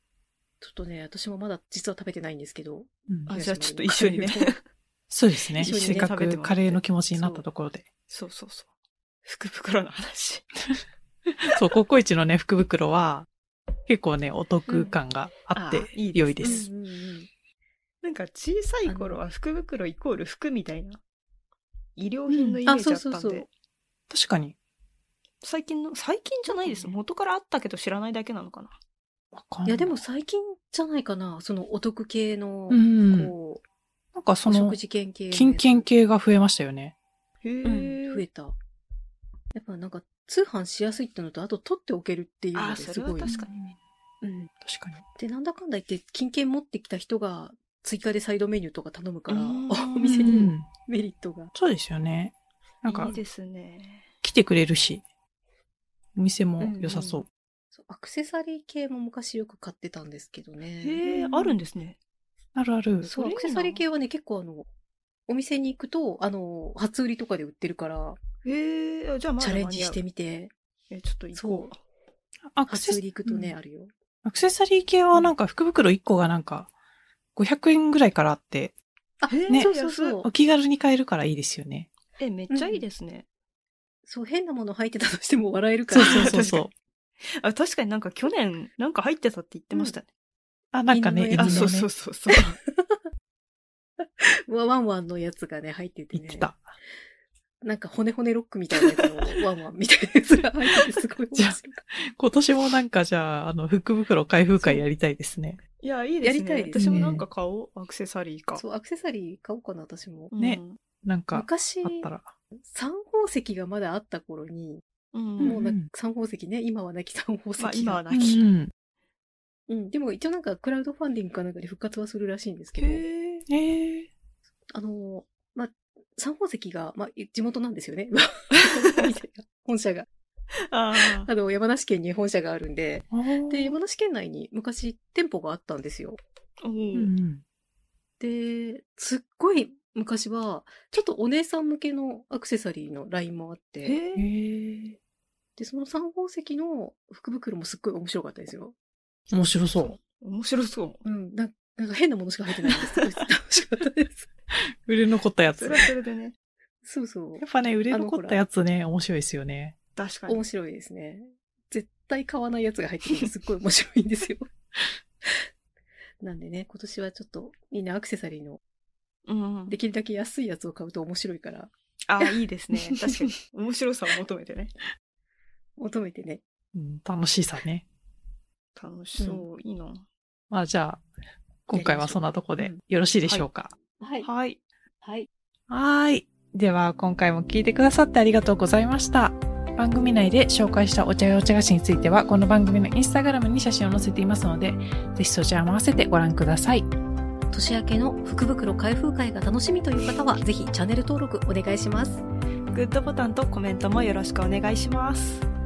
ちょっとね、私もまだ実は食べてないんですけど。うんあじゃあちょっと一緒にね東丸のそうですね。一緒にねせっか食べてくもらってカレーの気持ちになったところで。そうそうそう。福袋の話。そう、ココイチのね、福袋は、結構ね、お得感があってうんあーいいです良いでカレす。ー うんうんうんなんか小さい頃は福袋イコール服みたいな。医療品のイメあ、ージそだうったそんうで、そう。確かに。最近の、最近じゃないです。元からあったけど知らないだけなのかな。わかんないいや、でも、最近じゃないかな。そのお得系の、うん。こう、なんかそおの食、事券系のやつ。金券系が増えましたよね。へえ、うん、増えた。やっぱなんか通販しやすいってのと、あと取っておけるっていうのあがあ、そすれはごい。確かにね。うん。確かに。で、なんだかんだ言って、金券持ってきた人が追加でサイドメニューとか頼むから、うーんおう店にもん。メリットが。そうですよね。なんいかい、ですね。来てくれるし、お店も良さそう。そうアクセサリー系も昔よく買ってたんですけどね。へえ、うんあるんですね。あるある。そそう、れいアいなクセサリー系はね、結構あの、お店に行くと、あの、初売りとかで売ってるから、へえ、じゃあまだチャレンジし間てにみて、合う。え、ちょっと行こう。アクセサ初売りリ行くとね、うんあるよ。アクセサリー系はなんか福袋1個がなんか、500円ぐらいからあって、あ、へーそうそうそうお。気軽に買えるからいいですよね。え、めっちゃいいですね。そう、変なもの入ってたとしても笑えるかそうら。そうそう そう。あ、確かになんか去年、なんか入ってたって言ってましたね。あ、なんかね、犬の犬あ、のねそうそうそうそう。 わワンワンのやつがね、入ってて言ね。ってた。なんか骨骨ロックみたいなやつのワンワンみたいなやつが入っててすごい面白い。今年もなんかじゃあ、あの、福袋開封会やりたいですね。いや、いいですね。やりたいでね私すもなんか買おう。アクセサリーか。そう、アクセサリー買おうかな、私も。うんね。なんか、昔あ、ったら。三宝石がまだあった頃に、うん。もうなうん三宝石ね、今はなき三宝石まが。あ、今はうなき。ん。うん、でも一応なんかクラウドファンディングかなんかで復活はするらしいんですけど、へえ。えー、あの、まあ、三宝石が、まあ、地元なんですよ ね。お店が本社が。ああ。 あの、山梨県に本社があるんで、あーで、山梨県内に昔店舗があったんですよ。おうーん。で、すっごい昔は、ちょっとお姉さん向けのアクセサリーのラインもあっへて、ええ。ー、で、その三宝石の福袋もすっごい面白かったですよ。面白そう。面白そう。うん、ななんか変なものしか入ってないんです。すごい楽しかったです。売れ残ったやそつ。れやはそれでね。そうそうっ。ぱね、売れ残あのほったらやつね、面白いですよね。 確かに面。白いですね。絶対買わないやつが入ってるんですっごい面白いんですよ。 なんでね、今年はちょっとみんなアクセサリーのうんうんで。きるだけ安いやつを買うと面白いからあ あ、いいですね。確かに。面白さを求めてね。求めてね。うん、楽しさね。楽しそう。いいな。まあ、じゃあ、今回はそんなとこでよろしいでしょうか。はい。はい。はい。はーい。では、今回も聞いてくださってありがとうございました。番組内で紹介したお茶やお茶菓子については、この番組のインスタグラムに写真を載せていますので、ぜひそちらも合わせてご覧ください。年明けの福袋開封会が楽しみという方は、ぜひチャンネル登録お願いします。グッドボタンとコメントもよろしくお願いします。